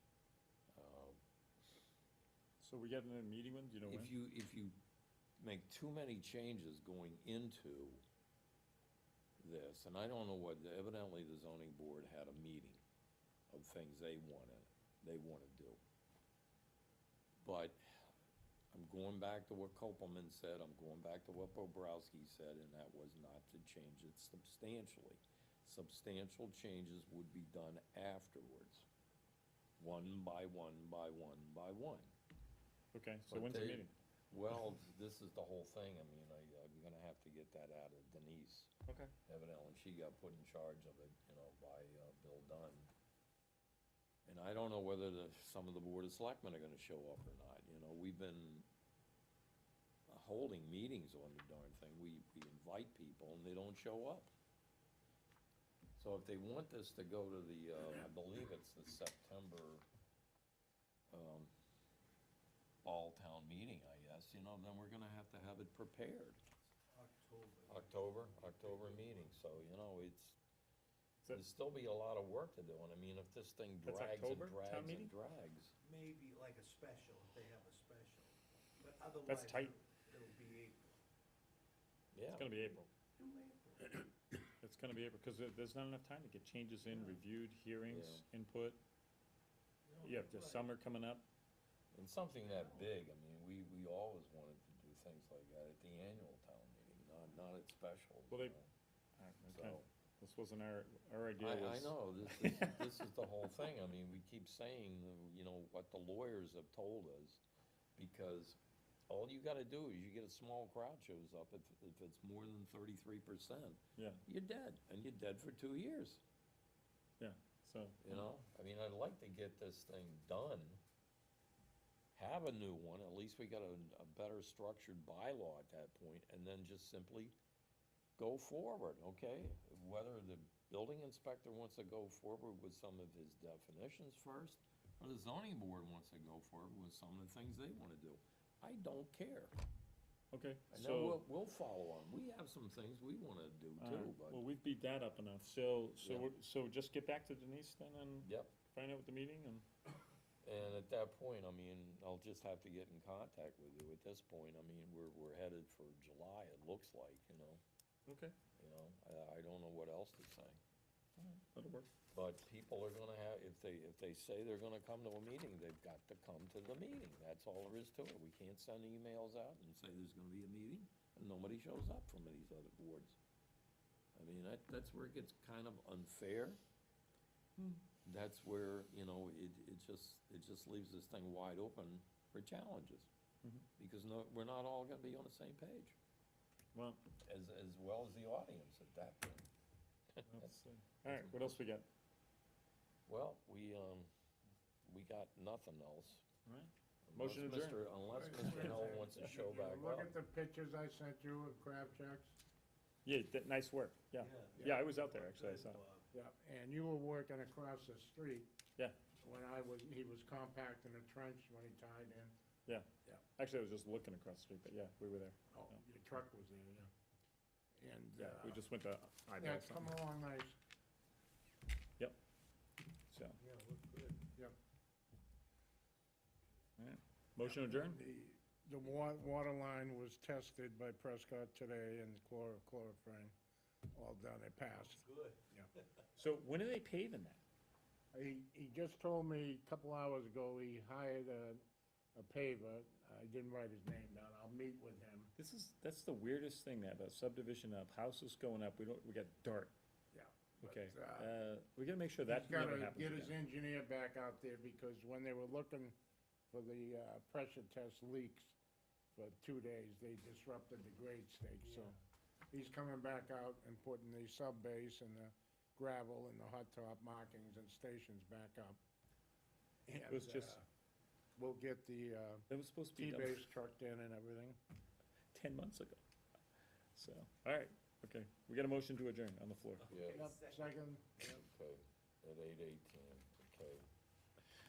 Uh, So we getting a meeting when, do you know when? If you, if you make too many changes going into this, and I don't know what, evidently the zoning board had a meeting of things they wanna, they wanna do. But I'm going back to what Copelman said, I'm going back to what Bobrowski said, and that was not to change it substantially. Substantial changes would be done afterwards, one by one, by one, by one. Okay, so But when's the they- meeting? Well, this is the whole thing, I mean, I, I'm gonna have to get that out of Denise. Okay. Evidently, she got put in charge of it, you know, by, uh, Bill Dunn. And I don't know whether the, some of the board of selectmen are gonna show up or not, you know, we've been holding meetings on the darn thing, we, we invite people and they don't show up. So if they want this to go to the, uh, I believe it's the September, um, all-town meeting, I guess, you know, then we're gonna have to have it prepared. October. October, October meeting, so, you know, it's, So- there'll still be a lot of work to do, and I mean, if this thing That's drags and October, town drags meeting? and drags. Maybe like a special, if they have a special, but otherwise. tight. it'll- It'll be April. Yeah, It's gonna be April. Do April. It's gonna be April, because there's not enough time to get changes in, reviewed, hearings, input. No, You have the right. summer coming up. and something that big, I mean, we, we always wanted to do things like that at the annual town meeting, not, not at specials. Well, they- you know, All right, So. Ah, okay. This wasn't our, our idea was. I, I know, this is, this is the whole thing, I mean, we keep saying, you know, what the lawyers have told us, because all you gotta do is you get a small crowd shows up, if, if it's more than thirty-three percent, Yeah, you're dead, and you're dead for two years, yeah, so. you know? I mean, I'd like to get this thing done, have a new one, at least we got a, a better structured bylaw at that point, and then just simply go forward, okay? Whether the building inspector wants to go forward with some of his definitions first, or the zoning board wants to go forward with some of the things they wanna do. I don't care. Okay, And then so. we'll, we'll follow on. We have some things we wanna do all right, too, uh, Well, but, we've beat that up enough, so, so, Yeah. we're- so just get back to Denise then and yep. find out what the meeting and. And at that point, I mean, I'll just have to get in contact with you at this point, I mean, we're, we're headed for July, it looks like, you know, Okay. you know, I, I don't know what else to say. That'll work. But people are gonna have, if they, if they say they're gonna come to a meeting, they've got to come to the meeting, that's all there is to it, we can't send emails out and say there's gonna be a meeting, and nobody shows up from these other boards. I mean, that, that's where it gets kind of unfair. That's where, you know, it, it just, it just leaves this thing wide open for challenges. Mhm. Because no, we're not all gonna be on the same page, Well, as, as well as the audience at that point. let's see. All right, what else we got? Well, we, um, we got nothing else. All right. Motion Unless adjourned. Mr. Unless Mr. Hill wants to show back Look up. at the pictures I sent you of crab jacks. Yeah, that, nice work, yeah. Yeah, I was out there, actually, I saw. it. uh, Yeah. And you were working across the street. Yeah. When I was, he was compacting a trench when he tied in. Actually, I was just looking across the street, but yeah, we were there. Oh, your truck was there, yeah. And, Yeah, we uh, just went to yeah, eyeball it's come something, along nice. so. Yeah, look Motion good. adjourned? The, the wa- water line was tested by Prescott today and chlor, chlorophane, all done, it passed. Good. So when are they paving that? He, he just told me a couple hours ago, he hired a, a paver, I didn't write his name down, I'll meet with him. This is, that's the weirdest thing, that, about subdivision up, houses going up, we don't, we got dirt, Yeah. okay? But, uh, Uh, we gotta make sure that He's never gotta happens get his again. engineer back out there, because when they were looking for the, uh, pressure test leaks for two days, they disrupted the grade stakes, so. He's coming back out and putting the sub base and the gravel and the hot top markings and stations back up. It was just- We'll get the, uh, That was supposed to be done T-base trucked in and everything. ten months ago. So, all right, okay, we got a motion to adjourn on the floor. Yeah, Yep, second. okay, at eight eighteen, okay.